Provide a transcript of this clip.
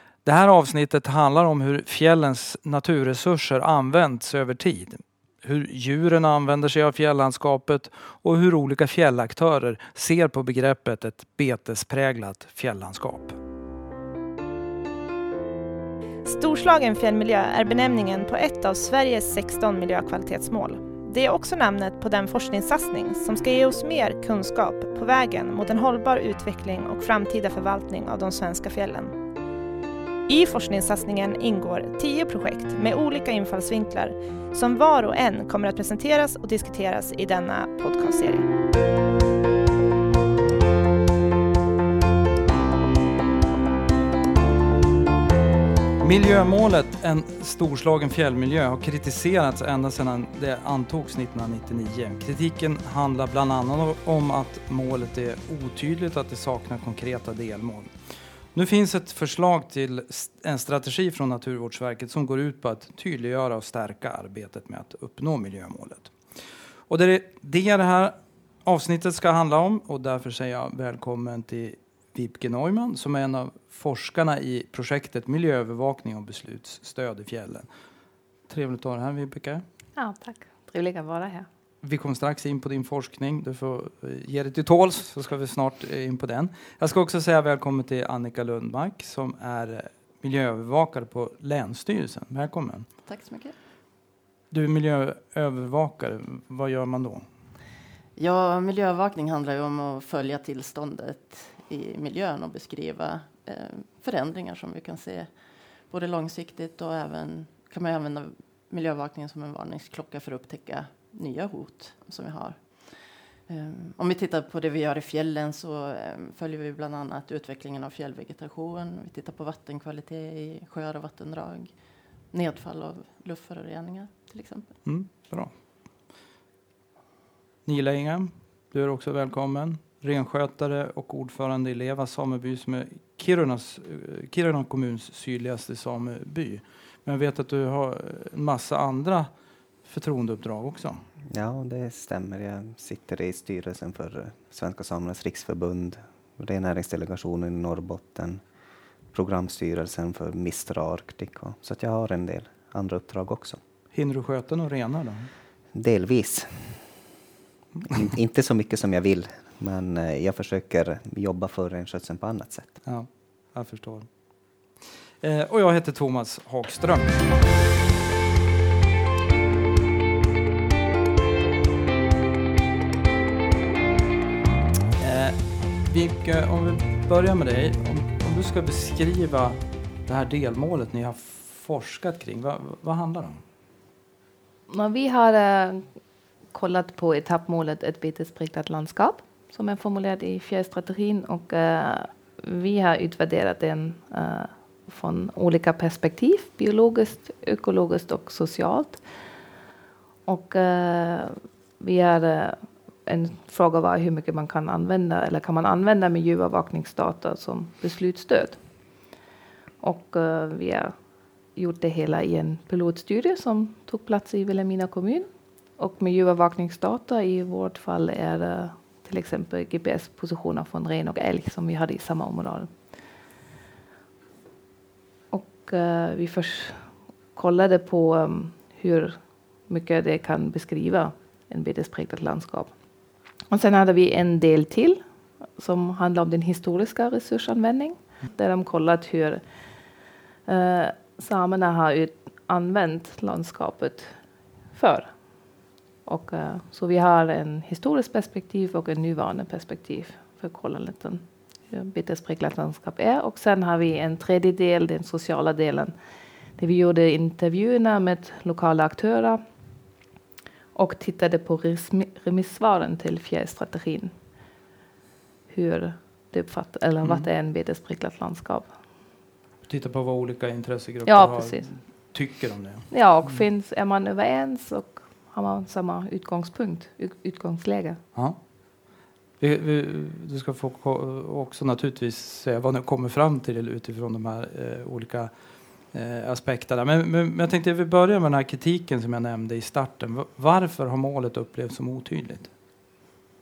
Det här avsnittet handlar om hur fjällens naturresurser används över tid. Hur djuren använder sig av fjällandskapet och hur olika fjällaktörer ser på begreppet ett betespräglat fjällandskap. Storslagen fjällmiljö är benämningen på ett av Sveriges 16 miljökvalitetsmål. Det är också namnet på den forskningssatsning som ska ge oss mer kunskap på vägen mot en hållbar utveckling och framtida förvaltning av de svenska fjällen. I forskningssatsningen ingår tio projekt med olika infallsvinklar som var och en kommer att presenteras och diskuteras i denna podcastserie. Miljömålet, en storslagen fjällmiljö, har kritiserats ända sedan det antogs 1999. Kritiken handlar bland annat om att målet är otydligt och att det saknar konkreta delmål. Nu finns ett förslag till en strategi från Naturvårdsverket som går ut på att tydliggöra och stärka arbetet med att uppnå miljömålet. Och det är det det här avsnittet ska handla om och därför säger jag välkommen till Vibke Neumann som är en av forskarna i projektet Miljöövervakning och beslutsstöd i fjällen. Trevligt att ha dig här Vibeke. Ja, tack. Trevligt att vara här. Vi kommer strax in på din forskning. Du får eh, ge dig till tåls så ska vi snart eh, in på den. Jag ska också säga välkommen till Annika Lundmark som är eh, miljöövervakare på Länsstyrelsen. Välkommen. Tack så mycket. Du är miljöövervakare. Vad gör man då? Ja, miljöövervakning handlar ju om att följa tillståndet i miljön och beskriva eh, förändringar som vi kan se både långsiktigt och även kan man använda miljöövervakningen som en varningsklocka för att upptäcka nya hot som vi har. Um, om vi tittar på det vi gör i fjällen så um, följer vi bland annat utvecklingen av fjällvegetation. Vi tittar på vattenkvalitet i sjöar och vattendrag. Nedfall av luftföroreningar till exempel. Mm, bra. Nila Inga, du är också välkommen. Renskötare och ordförande i Leva sameby som är Kirunas, eh, Kiruna kommuns sydligaste sameby. Men jag vet att du har en massa andra förtroendeuppdrag också. Ja, det stämmer. Jag sitter i styrelsen för Svenska Samernas riksförbund, rennäringsdelegationen i Norrbotten, programstyrelsen för Mistra Arctic. Så att jag har en del andra uppdrag också. Hinner du sköta några renar då? Delvis. In, inte så mycket som jag vill, men eh, jag försöker jobba för renskötseln på annat sätt. Ja, jag förstår. Eh, och jag heter Thomas Hagström. Vilke, om vi börjar med dig. Om, om, du ska beskriva det här delmålet ni har forskat kring, vad, vad handlar det om? Vi har äh, kollat på etappmålet Ett betespräglat landskap som är formulerad i fjärrstrategin och uh, vi har utvärderat den uh, från olika perspektiv, biologiskt, ekologiskt och socialt. Och eh, vi har en fråga var hur mycket man kan använda eller kan man använda miljöövervakningsdata som beslutsstöd. Och uh, vi har gjort det hela i en pilotstudie som tog plats i Vilhelmina kommun. Och miljöövervakningsdata i vårt fall är uh, till exempel GPS-positioner från ren och älg som vi hade i samma område. Och eh, vi först kollade på um, hur mycket det kan beskriva en betespräglat landskap. Och sen hade vi en del till som handlar om den historiska resursanvändning. Där de kollat hur eh, samerna har ut, använt landskapet förr. Och, eh, så vi har en historiskt perspektiv och en nuvarande perspektiv för att kolla lite hur betespräglat landskap är. Och sen har vi en tredje del, den sociala delen, där vi gjorde intervjuerna med lokala aktörer och tittade på remissvaren till fjärrstrategin. Hur det uppfattar, eller mm. vad är en betespräglat landskap. Titta på vad olika intressegrupper ja, har, tycker om det. Ja, och mm. finns, är man överens och har man samma utgångspunkt, utgångsläge. Ja. Vi, vi, du ska få också naturligtvis säga vad ni kommer fram till utifrån de här eh, olika eh, aspekter. Där. Men, men, men jag tänkte vi börjar med den här kritiken som jag nämnde i starten. Va- Varför har målet upplevts som otydligt?